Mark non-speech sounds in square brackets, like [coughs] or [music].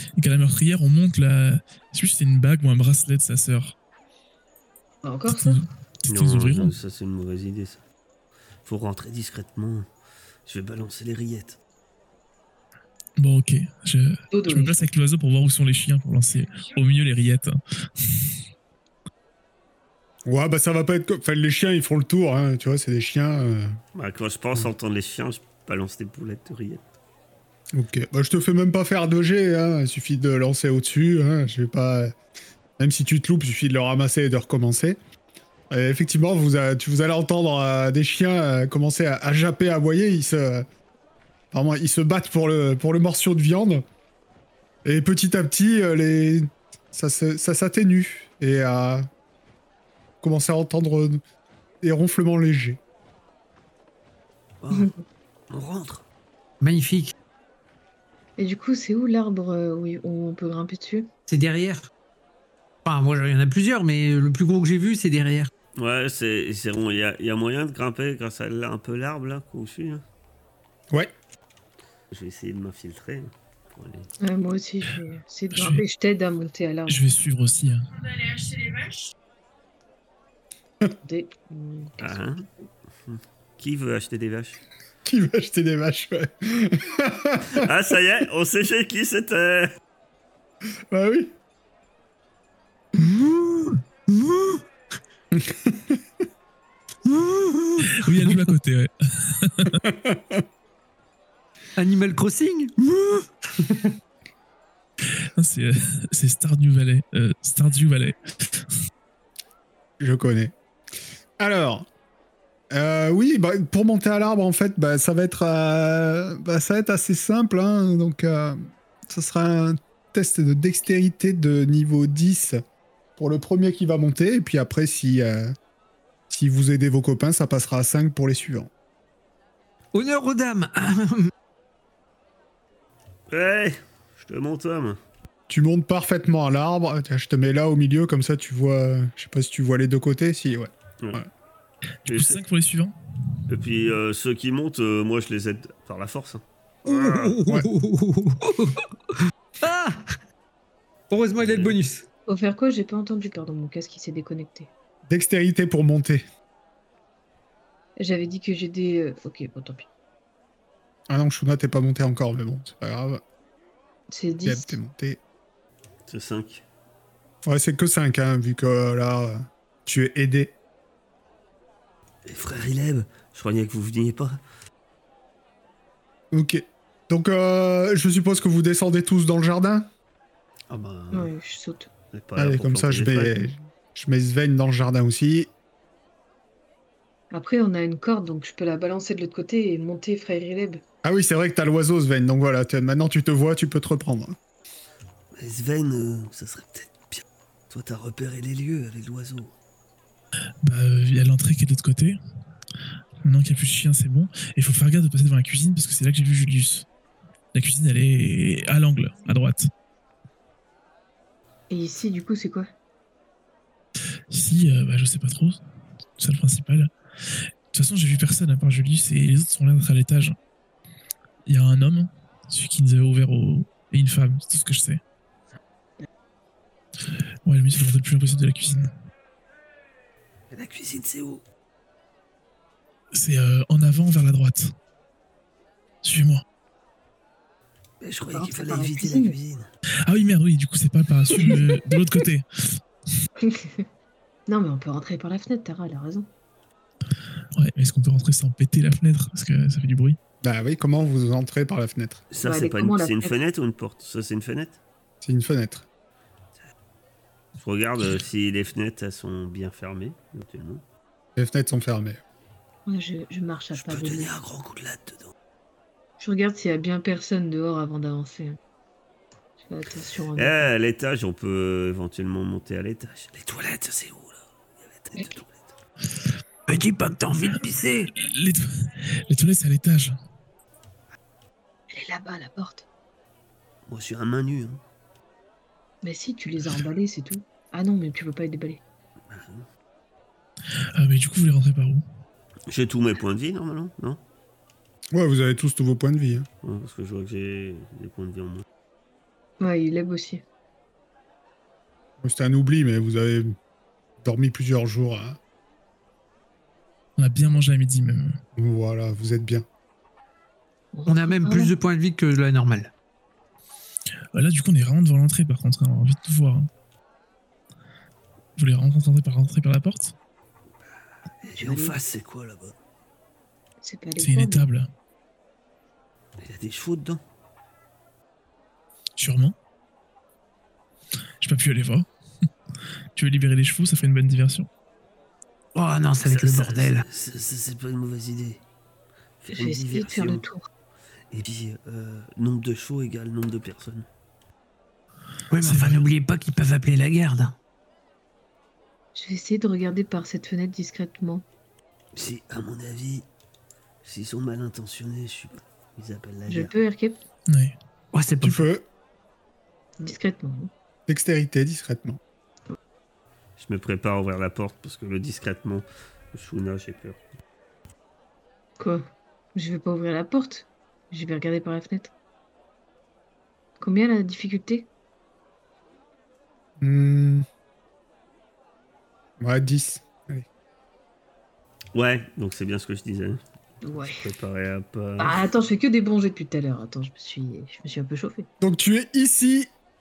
et qu'à la meurtrière on monte la. Est-ce que c'est une bague ou un bracelet de sa sœur Ah, encore ça Peut-être Non, qu'ils ouvriront. non, ça c'est une mauvaise idée ça. Faut rentrer discrètement. Je vais balancer les rillettes. Bon, ok. Je, Dodo. je me place avec l'oiseau pour voir où sont les chiens pour lancer au mieux les rillettes. Ouais, bah ça va pas être. co- Enfin, les chiens, ils font le tour, hein, tu vois, c'est des chiens. euh, Bah, quand je pense entendre les chiens, je balance des boulettes de rillettes. Ok, bah je te fais même pas faire de jet, hein. il suffit de lancer au-dessus, hein. je vais pas... Même si tu te loupes, il suffit de le ramasser et de recommencer. Et effectivement, vous, a- tu, vous allez entendre euh, des chiens euh, commencer à, à japper, à voyer, ils se... Apparemment, ils se battent pour le, pour le morceau de viande. Et petit à petit, euh, les... ça se- ça s'atténue et à commencer à entendre des ronflements légers. [laughs] Oh, on rentre Magnifique. Et du coup, c'est où l'arbre euh, où y- où on peut grimper dessus C'est derrière. Enfin, moi, il y en a plusieurs, mais le plus gros que j'ai vu, c'est derrière. Ouais, c'est c'est rond. Il y, a- il y a moyen de grimper grâce à l- un peu l'arbre là qu'on suit. hein. Ouais. Je vais essayer de m'infiltrer. hein, pour aller- Ouais, Euh, Moi aussi, je vais essayer de Je grimper. Je t'aide à monter à l'arbre. Je vais suivre aussi. hein. Attendez, hum, Ah, hein. Qui veut acheter des vaches [laughs] Qui va acheter des vaches ouais. Ah, ça y est, on sait chez qui c'était. Bah oui. Mouh, mouh. Mouh. Oui, elle joue à côté, ouais. [laughs] Animal Crossing Mouh. Ah, C'est euh, c'est Stardew Valley. Euh, Stardew Valley. Je connais. Alors, euh, oui, bah, pour monter à l'arbre, en fait, bah, ça, va être, euh, bah, ça va être assez simple. hein, donc, euh, ça sera un test de dextérité de niveau 10 pour le premier qui va monter. Et puis après, si, euh, si vous aidez vos copains, ça passera à 5 pour les suivants. Honneur aux dames Ouais, je te monte ça, moi. Tu montes parfaitement à l'arbre. Tiens, Je te mets là au milieu, comme ça, tu vois. euh, Je sais pas si tu vois les deux côtés. Si, ouais. Du Et coup, c'est- 5 pour les suivants Et puis, euh, ceux qui montent, euh, moi, je les aide par la force. hein. Ah Heureusement, il a le bonus. Faut faire quoi J'ai pas entendu, pardon, mon casque il s'est déconnecté. Dextérité pour monter. J'avais dit que j'ai des. euh, Ok, bon, tant pis. Ah non, Shuna, t'es pas monté encore, mais bon, c'est pas grave. C'est Yep, 10. t'es monté. C'est 5. Ouais, c'est que 5, hein, vu que euh, là, euh, tu es aidé. Et frère Ileb, je croyais que vous veniez pas. Ok. Donc, euh, je suppose que vous descendez tous dans le jardin Ah bah. Ouais, je saute. on est pas là Allez, pour Ah, comme ça, planter je des mets, fraises. je mets Sven dans le jardin aussi. Après, on a une corde, donc je peux la balancer de l'autre côté et monter Frère Ileb. Ah oui, c'est vrai que t'as l'oiseau, Sven. Donc voilà, t'as- maintenant tu te vois, tu peux te reprendre. Mais Sven, euh, ça serait peut-être bien. Toi, t'as repéré les lieux avec l'oiseau. Bah, euh, il y a l'entrée qui est de l'autre côté. Maintenant qu'il n'y a plus de chien, c'est bon. Et il faut faire gaffe de passer devant la cuisine parce que c'est là que j'ai vu Julius. La cuisine, elle est à l'angle, à droite. Et ici, du coup, c'est [laughs] quoi Ici, euh, bah, je sais pas trop. C'est le principal. De toute façon, j'ai vu personne à part Julius et les autres sont là d'être à l'étage. Il y a un homme, celui qui nous avait ouvert au... et une femme, c'est tout ce que je sais. Ouais, le mieux c'est de rentrer le plus loin possible de la cuisine. Mais la cuisine, c'est où C'est euh, en avant vers la droite. Suivez-moi. Mais je croyais Ah, qu'il c'est fallait par la éviter la cuisine. cuisine. Ah oui, merde, oui, du coup, c'est pas par celui de de l'autre côté. Non, mais on peut rentrer par la fenêtre, Tara, elle a raison. Ouais, mais est-ce qu'on peut rentrer sans péter la fenêtre Parce que ça fait du bruit. Bah oui, comment vous entrez par la fenêtre Ça, Ouais, c'est mais pas Bah, comment une, la c'est une fenêtre fenêtre ou une porte Ça, c'est une fenêtre. C'est une fenêtre. Je regarde euh, si les fenêtres elles sont bien fermées, éventuellement. Les fenêtres sont fermées. Ouais, Je, je marche à Je pas peux de donner un grand coup de latte dedans. Je regarde s'il y a bien personne dehors avant d'avancer. Je fais attention. Eh, hein. à l'étage, on peut euh, éventuellement monter à l'étage. Les toilettes, c'est où là Il y avait peut-être des toilettes. Me dis pas que t'as envie de pisser Les, to- les toilettes, c'est à l'étage. Elle est là-bas, la porte. Moi, je suis un main nue. hein. Mais si, tu les as emballées, c'est tout. Ah non, mais tu peux pas les déballer. Ah, mais du coup, vous les rentrez par où J'ai tous mes points de vie, normalement, non Ouais, vous avez tous tous vos points de vie. hein. Ouais, Parce que je vois que j'ai des points de vie en moins. Ouais, il aime aussi. C'était un oubli, mais vous avez dormi plusieurs jours. hein. On a bien mangé à midi, même. Voilà, vous êtes bien. On a même plus de points de vie que la normale. Ah, Là, du coup, on est vraiment devant l'entrée, par contre. hein, On a envie de tout voir. hein. Vous les rentrez par rentrer par la porte Et en face, c'est quoi là-bas C'est pas les C'est une pommes. étable, Il y a des chevaux dedans. sûrement. J'ai pas pu aller voir. [laughs] tu veux libérer les chevaux, ça fait une bonne diversion. Oh non, ça va être le Ça- ça- bordel. ça- ça- C'est pas une mauvaise idée. Je Faire vais une essayer de faire le diversion. tour. Et puis, euh, nombre de chevaux égale nombre de personnes. Oui, mais C'est enfin, vrai. n'oubliez pas qu'ils peuvent appeler la garde. Je vais essayer de regarder par cette fenêtre discrètement. Si, à mon avis, s'ils sont mal intentionnés, je suis... ils appellent la Je guerre. peux, Erkep Ouais. Ouais, Oh, c'est pas Tu peux, Discrètement. hein. dextérité, discrètement. Je me prépare à ouvrir la porte parce que le discrètement, le Shuna, j'ai peur. Quoi Je vais pas ouvrir la porte. Je vais regarder par la fenêtre. Combien la difficulté Hmm. Ouais, 10. Allez. Ouais, donc c'est bien ce que je disais. Ouais. Préparé à pas. Ah, attends, je fais que des bons jets depuis tout à l'heure. Attends, je me suis, je me suis un peu chauffé. Donc tu es ici. [coughs]